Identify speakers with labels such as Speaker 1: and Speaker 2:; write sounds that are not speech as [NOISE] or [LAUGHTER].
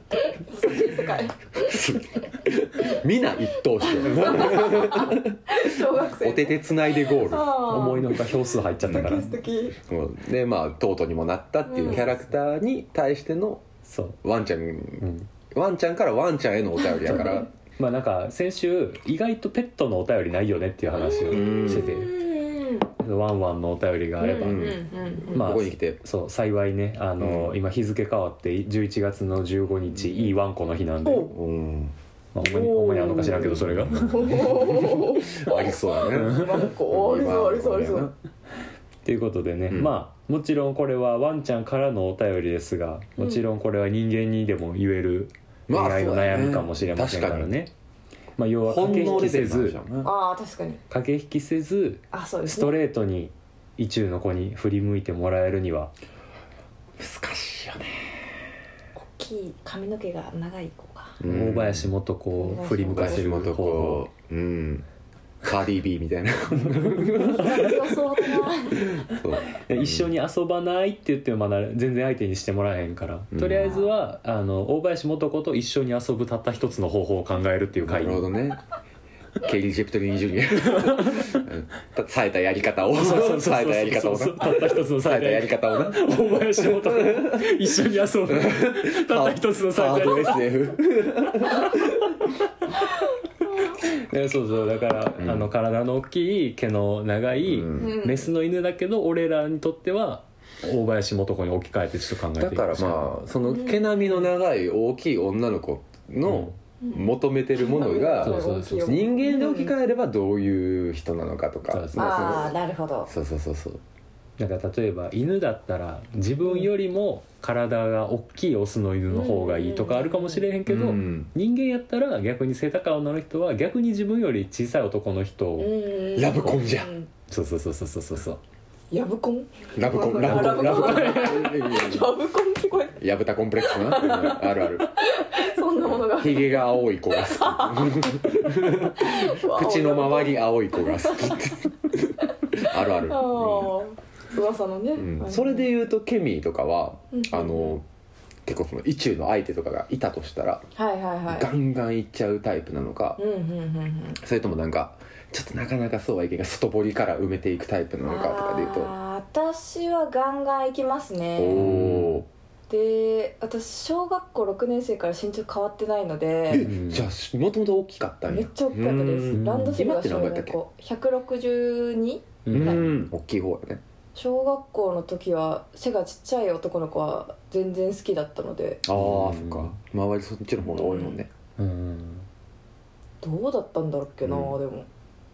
Speaker 1: 世界
Speaker 2: 皆一等賞
Speaker 1: 小学生
Speaker 2: お手手つないでゴー
Speaker 3: 思
Speaker 1: 思
Speaker 3: いのほか票数入っちゃったから
Speaker 1: 素敵素
Speaker 2: ルうんでまあトートにもなったっていうキャラクターに対しての
Speaker 3: そう、
Speaker 2: ワンちゃん、
Speaker 3: うん、
Speaker 2: ワンちゃんからワンちゃんへのお便りだから
Speaker 3: まあなんか先週意外とペットのお便りないよねっていう話を
Speaker 2: うん
Speaker 3: して
Speaker 1: 敵う
Speaker 3: て
Speaker 1: ん
Speaker 3: ワンワンのお便りがあれば、
Speaker 1: うんうんうん
Speaker 3: まあ
Speaker 2: ここに来て
Speaker 3: そう幸いねあの、
Speaker 2: うん
Speaker 3: 今日付変わって11月の15日、いいワンコの日なんで、
Speaker 1: お
Speaker 2: うん
Speaker 3: まあ、主に主にあるのか知らんけどそれが [LAUGHS] っ
Speaker 1: お
Speaker 2: ありそうだね
Speaker 1: ーなんかありそうありそうありそう
Speaker 3: ていうことでね、
Speaker 2: うん
Speaker 3: まあもちろんこれはワンちゃんからのお便りですがもちろんこれは人間にでも言える恋
Speaker 2: まあ
Speaker 3: 愛の
Speaker 2: そうだね
Speaker 3: 悩みかもしれませんから
Speaker 2: 確か
Speaker 3: ね、まあ、要は駆
Speaker 2: 本
Speaker 3: け引き
Speaker 2: 能で
Speaker 3: せず
Speaker 1: ああ確かに
Speaker 3: 駆け引きせず
Speaker 1: あそうです
Speaker 3: ス
Speaker 1: ね
Speaker 3: トレートに意中の子に振り向いてもらえるには
Speaker 2: 難しいよね
Speaker 1: 大きい髪の毛が長い子が
Speaker 3: 大林素子を振り向かせ
Speaker 2: 昔
Speaker 3: る
Speaker 2: の
Speaker 3: 方
Speaker 2: と
Speaker 3: 法
Speaker 2: こうんカーディー・ビーみたいな
Speaker 1: 強そうだな
Speaker 2: そう
Speaker 3: で一緒に遊ばないって言ってもまだ全然相手にしてもらえへんから、
Speaker 2: うん
Speaker 3: とりあえずはあの大林素子と一緒に遊ぶたった一つの方法を考えるっていう
Speaker 2: な
Speaker 3: 回
Speaker 2: るほどねケリー・ジェプトリー・ジュニアうん冴えたやり方を冴えたやり方をな
Speaker 3: たった一つの
Speaker 2: 冴
Speaker 3: 最
Speaker 2: えたやり
Speaker 3: 大
Speaker 2: 方をな
Speaker 3: 大林素子と一緒に
Speaker 2: [LAUGHS]
Speaker 3: 遊ぶたった一つの
Speaker 2: ハ
Speaker 3: 最
Speaker 2: ー
Speaker 3: 大
Speaker 2: ド SF
Speaker 3: えそうそうだから、
Speaker 2: うん
Speaker 3: あの体の大きい毛の長い、
Speaker 2: うん
Speaker 1: うん
Speaker 3: メスの犬だけど俺らにとっては大林素子に置き換えてちょっと考えて
Speaker 2: だからまあその毛並みの長い大きい女の子の求めてるものが
Speaker 3: そうそうそう
Speaker 2: 人間で置き換えればどういう人なのかと
Speaker 3: そ
Speaker 2: か
Speaker 3: うそう
Speaker 1: ああなるほど
Speaker 2: そうそうそうそう
Speaker 3: なんか例えば犬だったら自分よりも体が大きいオスの犬の方がいいとかあるかもしれへんけど、
Speaker 2: うん
Speaker 3: 人間やったら逆に背高い女の人は逆に自分より小さい男の人を、
Speaker 1: うん
Speaker 2: ラブコンじゃん
Speaker 1: うん
Speaker 3: そうそうそうそうそうそうそう
Speaker 1: ヤブコン
Speaker 2: ラブコン
Speaker 1: ラブコン
Speaker 2: ラブコン
Speaker 1: ラヤブコンってこれ
Speaker 2: やぶたコンプレックスなうんあるあ [LAUGHS] る
Speaker 1: そんなものが
Speaker 2: ひげが青い子が好き口の周り青い子が好き [LAUGHS] ってあるある
Speaker 1: ああ噂のね、
Speaker 2: うんそれで言うとケミーとかは
Speaker 1: うん
Speaker 2: あの結構その意中の相手とかがいたとしたら
Speaker 1: はいはいはい
Speaker 2: ガンガンいっちゃうタイプなのか
Speaker 1: うんうんうんうん
Speaker 2: それともなんかちょっとなかなかそうはいけない外堀から埋めていくタイプなのかとかでいうと
Speaker 1: あー私はガンガン行きます
Speaker 2: お
Speaker 1: ね
Speaker 2: お
Speaker 1: で私小学校6年生から身長変わってないの
Speaker 2: ー
Speaker 1: で
Speaker 3: うん
Speaker 2: えじゃあもともと大きかったんや
Speaker 1: めっちゃ大きかったで
Speaker 3: う
Speaker 1: す
Speaker 3: ん
Speaker 1: ランドセルが小
Speaker 2: 今って
Speaker 1: 学
Speaker 2: 何倍
Speaker 1: 校162
Speaker 3: う
Speaker 2: うん
Speaker 3: ん
Speaker 2: うん大きい方やね
Speaker 1: 小学校の時は背がちっちゃい男の子は全然好きだったので
Speaker 2: ああ
Speaker 3: うん
Speaker 2: そっか周りそっちの方が多いもんね
Speaker 3: うん
Speaker 1: どうだったんだろうっけな、
Speaker 2: うん
Speaker 1: でも